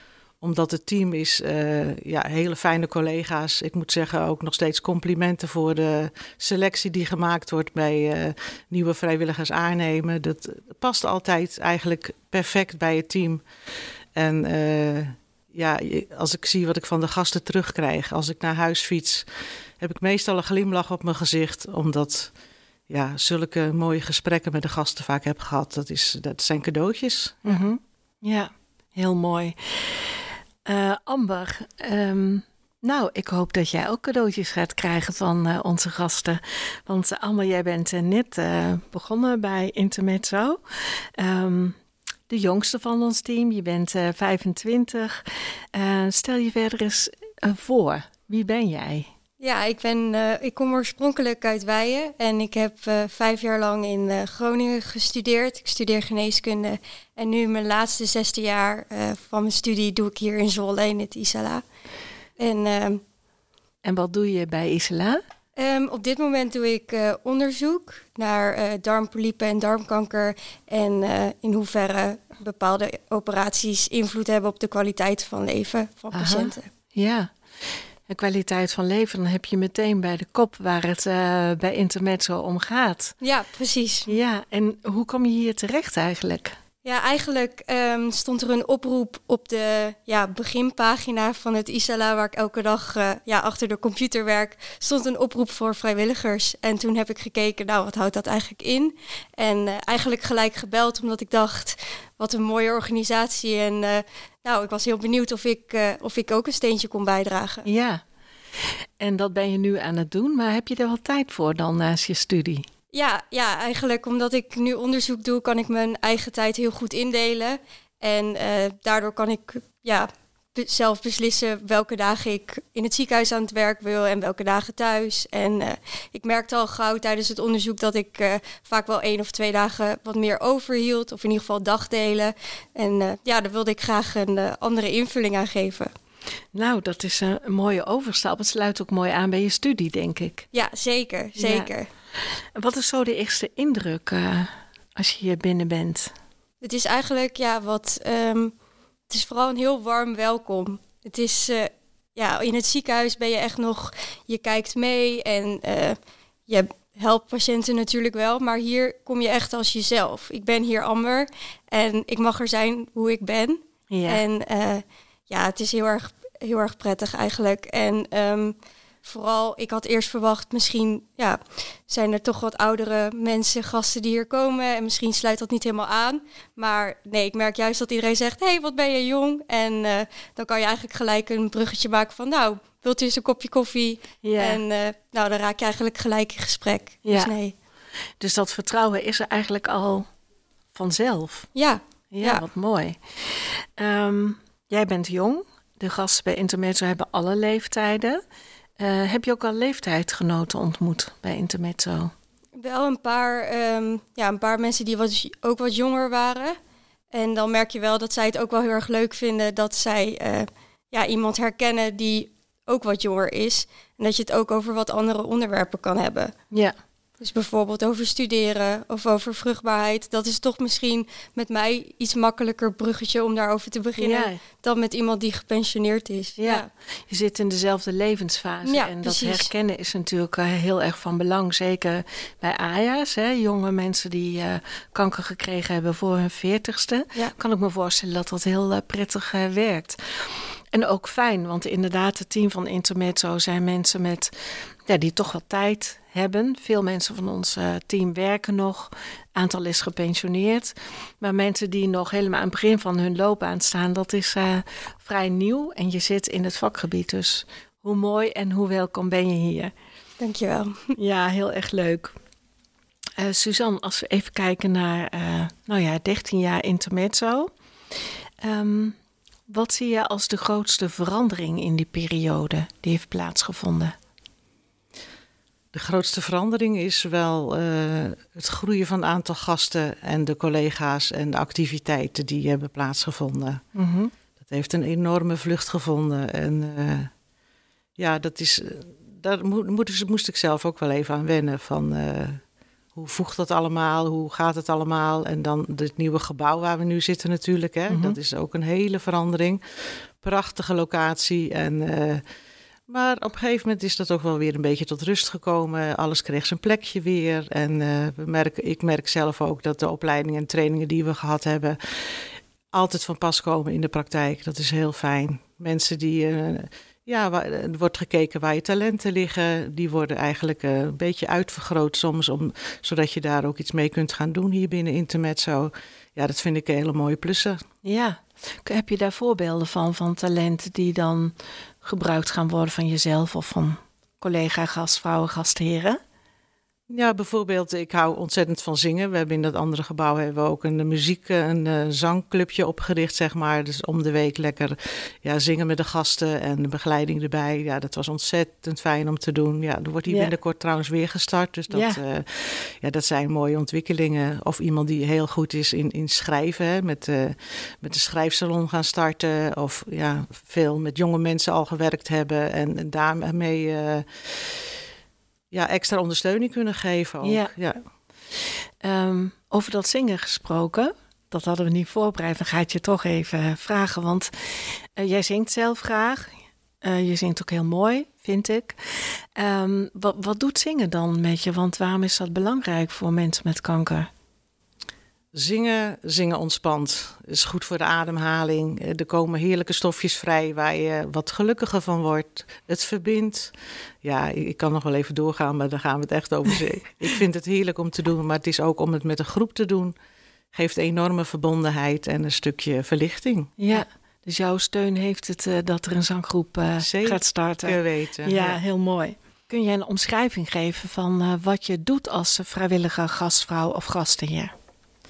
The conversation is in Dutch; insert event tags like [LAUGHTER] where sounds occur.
Omdat het team is, eh, ja, hele fijne collega's. Ik moet zeggen ook nog steeds complimenten voor de selectie die gemaakt wordt bij nieuwe vrijwilligers aannemen. Dat past altijd eigenlijk perfect bij het team. En ja, als ik zie wat ik van de gasten terugkrijg, als ik naar huis fiets, heb ik meestal een glimlach op mijn gezicht, omdat ja, zulke mooie gesprekken met de gasten vaak heb gehad. Dat, is, dat zijn cadeautjes. Mhm. Ja, heel mooi. Eh, Amber, ehm, nou, ik hoop dat jij ook cadeautjes gaat krijgen van eh, onze gasten. Want eh, Amber, jij bent net begonnen bij Intermezzo. Ehm, de jongste van ons team, je bent eh, 25. Eh, stel je verder eens voor, wie ben jij? Ja, ik, ben, eh, ik kom oorspronkelijk uit Weijen en ik heb eh, vijf jaar lang in eh, Groningen gestudeerd. Ik studeer geneeskunde en nu mijn laatste zesde jaar van mijn studie doe ik hier in Zwolle in het Isala. En ehm, En wat doe je bij Isla? ehm, op dit moment doe ik onderzoek naar darmpolypen en darmkanker en in hoeverre bepaalde operaties invloed hebben op de kwaliteit van leven van Aha. patiënten. Ja, kwaliteit van leven, dan heb je meteen bij de kop waar het eh, bij Intermezzo om gaat. Ja, precies. Ja, en hoe kom je hier terecht eigenlijk? Ja, eigenlijk ehm, stond er een oproep op de ja, beginpagina van het Isala, waar ik elke dag eh, ja, achter de computer werk, stond een oproep voor vrijwilligers. En toen heb ik gekeken, nou, wat houdt dat eigenlijk in? En eh, eigenlijk gelijk gebeld, omdat ik dacht, wat een mooie organisatie. En nou, ik was heel benieuwd of ik, eh, of ik ook een steentje kon bijdragen. Ja, en dat ben je nu aan het doen, maar heb je er wel tijd voor dan naast je studie? Ja, ja, eigenlijk omdat ik nu onderzoek doe, kan ik mijn eigen tijd heel goed indelen. En eh, daardoor kan ik ja, zelf beslissen welke dagen ik in het ziekenhuis aan het werk wil en welke dagen thuis. En eh, ik merkte al gauw tijdens het onderzoek dat ik eh, vaak wel één of twee dagen wat meer overhield. Of in ieder geval dagdelen. En eh, ja, daar wilde ik graag een andere invulling aan geven. Nou, dat is een, mooie overstap. Het sluit ook mooi aan bij je studie, denk ik. Ja, zeker, zeker. Wat is zo de eerste indruk als je hier binnen bent? Het is eigenlijk, ja, wat. ehm, het is vooral een heel warm welkom. Het is, eh, ja, in het ziekenhuis ben je echt nog. Je kijkt mee en eh, je helpt patiënten natuurlijk wel, maar hier kom je echt als jezelf. Ik ben hier Amber en ik mag er zijn hoe ik ben. Ja, En eh, ja, het is heel erg, heel erg prettig eigenlijk. En ehm, vooral, ik had eerst verwacht, misschien ja, zijn er toch wat oudere mensen, gasten die hier komen. En misschien sluit dat niet helemaal aan. Maar nee, ik merk juist dat iedereen zegt, hé, hey, wat ben je jong? En eh, dan kan je eigenlijk gelijk een bruggetje maken van, nou, wilt u eens een kopje koffie? En eh, nou, dan raak je eigenlijk gelijk in gesprek. Ja. Dus nee, dus dat vertrouwen is er eigenlijk al vanzelf. ja. Ja, Ja. wat mooi. Ehm, jij bent jong. De gasten bij Intermezzo hebben alle leeftijden. Eh, heb je ook al leeftijdgenoten ontmoet bij Intermezzo? Wel een paar, ehm, ja, een paar mensen die wat, ook wat jonger waren. En dan merk je wel dat zij het ook wel heel erg leuk vinden dat zij eh, ja, iemand herkennen die ook wat jonger is. En dat je het ook over wat andere onderwerpen kan hebben. Ja. Dus bijvoorbeeld over studeren of over vruchtbaarheid. Dat is toch misschien met mij iets makkelijker bruggetje om daarover te beginnen. Dan met iemand die gepensioneerd is. Ja, je zit in dezelfde levensfase. Ja, en dat herkennen is natuurlijk eh, heel erg van belang. Zeker bij AJA's, hè, jonge mensen die uh, kanker gekregen hebben voor hun veertigste. Kan ik me voorstellen dat dat heel uh, prettig werkt. En ook fijn, want inderdaad, het team van Intermezzo zijn mensen met, ja, die toch wel tijd hebben. Veel mensen van ons uh, team werken nog. Aantal is gepensioneerd. Maar mensen die nog helemaal aan het begin van hun loopbaan staan, dat is uh, vrij nieuw. En je zit in het vakgebied. Dus hoe mooi en hoe welkom ben je hier. Dankjewel. Ja, heel erg leuk. Uh, Suzanne, als we even kijken naar, nou ja, 13 jaar intermezzo. Um, wat zie je als de grootste verandering in die periode die heeft plaatsgevonden? De grootste verandering is wel uh, het groeien van het aantal gasten en de collega's en de activiteiten die hebben plaatsgevonden. Mm -hmm. Dat heeft een enorme vlucht gevonden. En uh, ja, dat is, daar moest, moest ik zelf ook wel even aan wennen. Van, uh, hoe voegt dat allemaal? Hoe gaat het allemaal? En dan het nieuwe gebouw waar we nu zitten natuurlijk. Hè? Mm -hmm. Dat is ook een hele verandering. Prachtige locatie en... Maar op een gegeven moment is dat ook wel weer een beetje tot rust gekomen. Alles kreeg zijn plekje weer. En uh, we merken, ik merk zelf ook dat de opleidingen en trainingen die we gehad hebben. altijd van pas komen in de praktijk. Dat is heel fijn. Mensen die. Uh, ja, er wordt gekeken waar je talenten liggen. Die worden eigenlijk uh, een beetje uitvergroot soms, om, zodat je daar ook iets mee kunt gaan doen hier binnen Intermezzo. Ja, dat vind ik een hele mooie plussen. Ja, heb je daar voorbeelden van, van talenten die dan gebruikt gaan worden van jezelf of van collega, gastvrouwen, gastheren? Ja, bijvoorbeeld, ik hou ontzettend van zingen. We hebben in dat andere gebouw hebben we ook een muziek, een uh, zangclubje opgericht, zeg maar. Dus om de week lekker ja, zingen met de gasten en de begeleiding erbij. Ja, dat was ontzettend fijn om te doen. Ja, er wordt hier binnenkort trouwens weer gestart. Dus dat, ja. Uh, ja, dat zijn mooie ontwikkelingen. Of iemand die heel goed is in, in schrijven, hè, met, uh, met de schrijfsalon gaan starten. Of ja, veel met jonge mensen al gewerkt hebben en, en daarmee ja, extra ondersteuning kunnen geven. Ook. Ja. ja. Um, over dat zingen gesproken, dat hadden we niet voorbereid. Dan ga ik je toch even vragen. Want uh, jij zingt zelf graag. Uh, je zingt ook heel mooi, vind ik. Um, wat, wat doet zingen dan met je? Want waarom is dat belangrijk voor mensen met kanker? Zingen, zingen ontspant. Is goed voor de ademhaling. Er komen heerlijke stofjes vrij waar je wat gelukkiger van wordt. Het verbindt. Ja, ik kan nog wel even doorgaan, maar daar gaan we het echt over [LAUGHS] ik vind het heerlijk om te doen, maar het is ook om het met een groep te doen. Geeft enorme verbondenheid en een stukje verlichting. Ja. Dus jouw steun heeft het uh, dat er een zanggroep uh, gaat starten. Zeker weten. Ja, ja, heel mooi. Kun je een omschrijving geven van uh, wat je doet als vrijwillige gastvrouw of gastheer?